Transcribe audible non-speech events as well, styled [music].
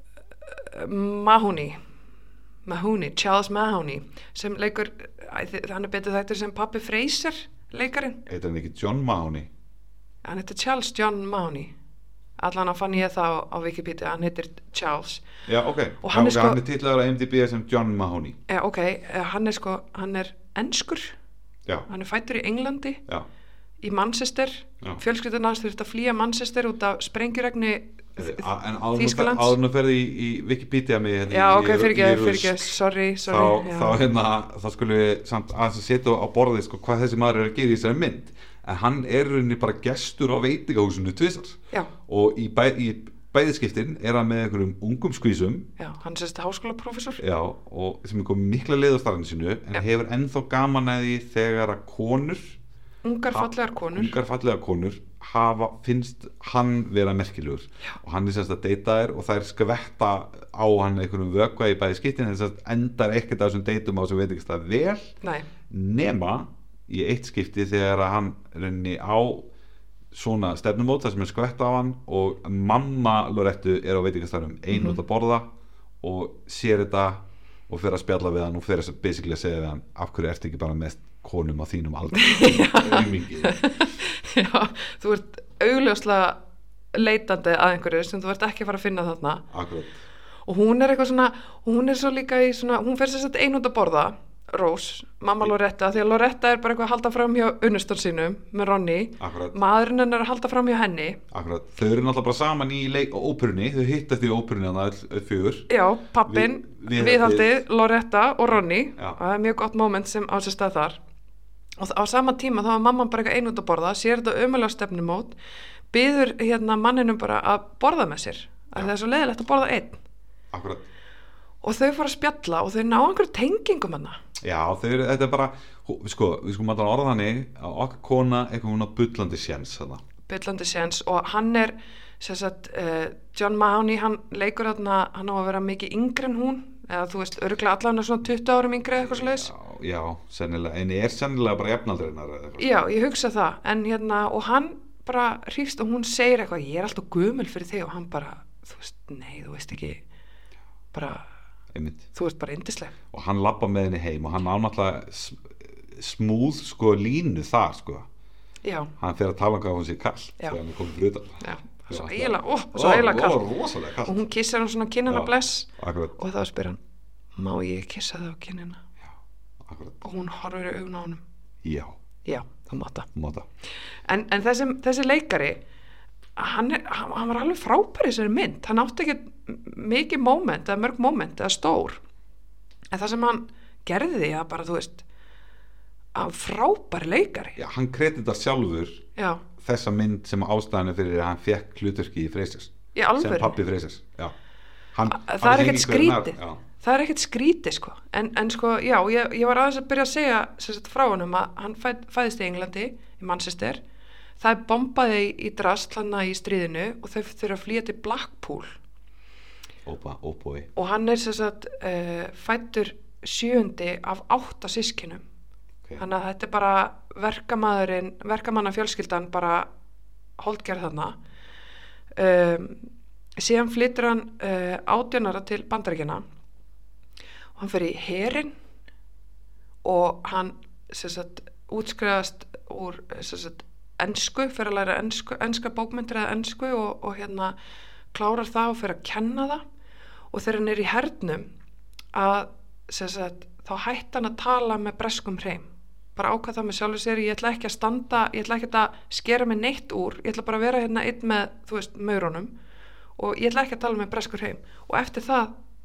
eh, Mahoney Mahoney, Charles Mahoney sem leikur, æ, þi- hann er betur þættur sem pappi Fraser leikarinn Heitir hann ekki John Mahoney hann heitir Charles John Mahoney allan að fann ég það á, á Wikipedia hann heitir Charles Já, ok, Já, Og hann er ok, sko- hann er titlaður að MDB sem John Mahoney eh, ok, eh, hann er sko, hann er enskur Já, hann er fættur í Englandi já, í Manchester, Já. fjölskyldan hans þurft að flýja Manchester út af sprengjuragni Eh, A- en áður nú- Þýskalands áður nú ferði í, í Wikipedia mig hérna í- Já, ok, í- í fyrir ekki, rusk, fyrir ekki, sorry, þá, sorry já. þá hérna, þá skulum við samt aðeins að setja á borðið sko hvað þessi maður er að gera í þessari mynd en hann er í rauninni bara gestur á veitingahúsinu tvisar já, og í, bæ, í bæðiskiptin er hann með einhverjum ungum skvísum já, hann sérst háskólaprofessor já, og sem er komið mikla leið á starfinu sínu en Já. hefur ennþá gaman að því þegar að konur Ungar Ha- fallegar konur ungar fallega konur hafa, finnst hann vera merkilegur og hann er sérst að deyta þær og þær skvetta á hann einhverjum vökva í bæði skiptin en sérst endar ekkert af þessum deytum á sem veit ekki það vel Nei, [laughs] nema í eitt skipti þegar að hann rauninni á svona stefnumót þar sem er skvetta á hann og mamma Lorettu er á veitingastæðum Mhm. einu um út að borða og sér þetta og fer að spjalla við hann og fer að basically að segja við hann af hverju ertu ekki bara með konum á þínum [laughs] aldrei aumingi já, þú ert augljóslega leitandi að einhverju sem þú ert ekki að fara að finna þarna Akkurat og hún er eitthvað svona, hún er svo líka í svona, hún fer sérst að einhund að borða Rós, mamma Loretta, því að Loretta er bara eitthvað að halda fram hjá unnustan sínum með Ronny, Akkurat. maðurinn hennar er að halda fram hjá henni, Akkurat, þau eru náttúrulega bara saman í leik og óperunni, þau hittast í óperunni hann öll, öll fjögur já, pappin Við- við- viðhaldið, Loretta og Ronny Já. og það er mjög gott moment sem á sér stað þar og þ- á sama tíma þá var mamman bara eitthvað einút að borða, sér þetta ömulega stefnumót byður hérna manninum bara að borða með sér, að það er svo leiðilegt að borða einn Akkurat, og þau fara að spjalla og þau ná einhverju tengingum hana já þau eru, þetta er bara hú- sko, við skulum alltaf orða þannig að okkar kona eitthvað hún á bullandi sjens þarna, byllandi séns og hann eh, er sem sagt, uh, John Mahoney, hann leikur þarna, hann á að vera mikið yngri en hún eða þú veist, örgulega allan svona 20 árum yngri eða eitthvað slags já, já, sennilega, en ég er sennilega bara jafnaldreinar eða eitthvað já, ég hugsa það, en hérna og hann bara hrífst og hún segir eitthvað ég er alltaf gömul fyrir þig og hann bara þú veist, nei, þú veist ekki bara, einmitt þú veist bara yndisleg og hann labba með henni heim og hann ánáttúrulega smúð sko línu þar sko já, hann fer að tala um hvað hún sé kall Já. þegar hann er komið fyrir utan já, svo eiginlega, ó, svo eiginlega kall kall og rosalega og kall hún kissar hann svona kinnina Já. bless akkurat, og þá spyr hann má ég kissa það á kinnina akkurat, og hún horfir í augun á honum já, já, þú mátt það móta en, en þessi, þessi leikari hann, er, hann, hann var alveg frábær í þessari mynd hann átti ekki mikið moment eða mörg moment eða stór en það sem hann gerði því að bara þú veist að frábær leikari já, hann kreditar sjálfur já, þessa mynd sem ástæðan er fyrir að hann fekk hlutverki í Freysers í sem alvöru pappi Freysers já Hann, það hann er ekkert hengilsverðin nar- skrítið já. það er ekkert skrítið sko en, en sko, já, ég, ég var aðeins að byrja að segja sem sagt, frá honum að hann fæð, fæðist í Englandi í Manchester það er bombaði í, í drast hann í stríðinu og þau þurfa að flýja til Blackpool Ópa, óbói og hann er sem sagt uh, fættur sjöundi af átta sískinum okay. þannig að þetta er bara verkamaðurinn verkamanna fjölskyldan bara holdgerð þarna um, síðan flyttur hann uh, átjónara til bandaríkina og hann fer í herin og hann sem sagt útskrifast úr sem sagt ensku, fer að læra ensku, enska bókmyndir eða ensku og, og hérna klárar það og fer að kenna það og þegar hann er í hernum að sem sagt, þá hætti hann að tala með breskum hreim bara ákvað það með sjálfur sér ég ætla ekki að standa, ég ætla ekki að skera mig neitt úr, ég ætla bara að vera hérna einn með, þú veist, maurunum og ég ætla ekki að tala með breskur hreim og eftir það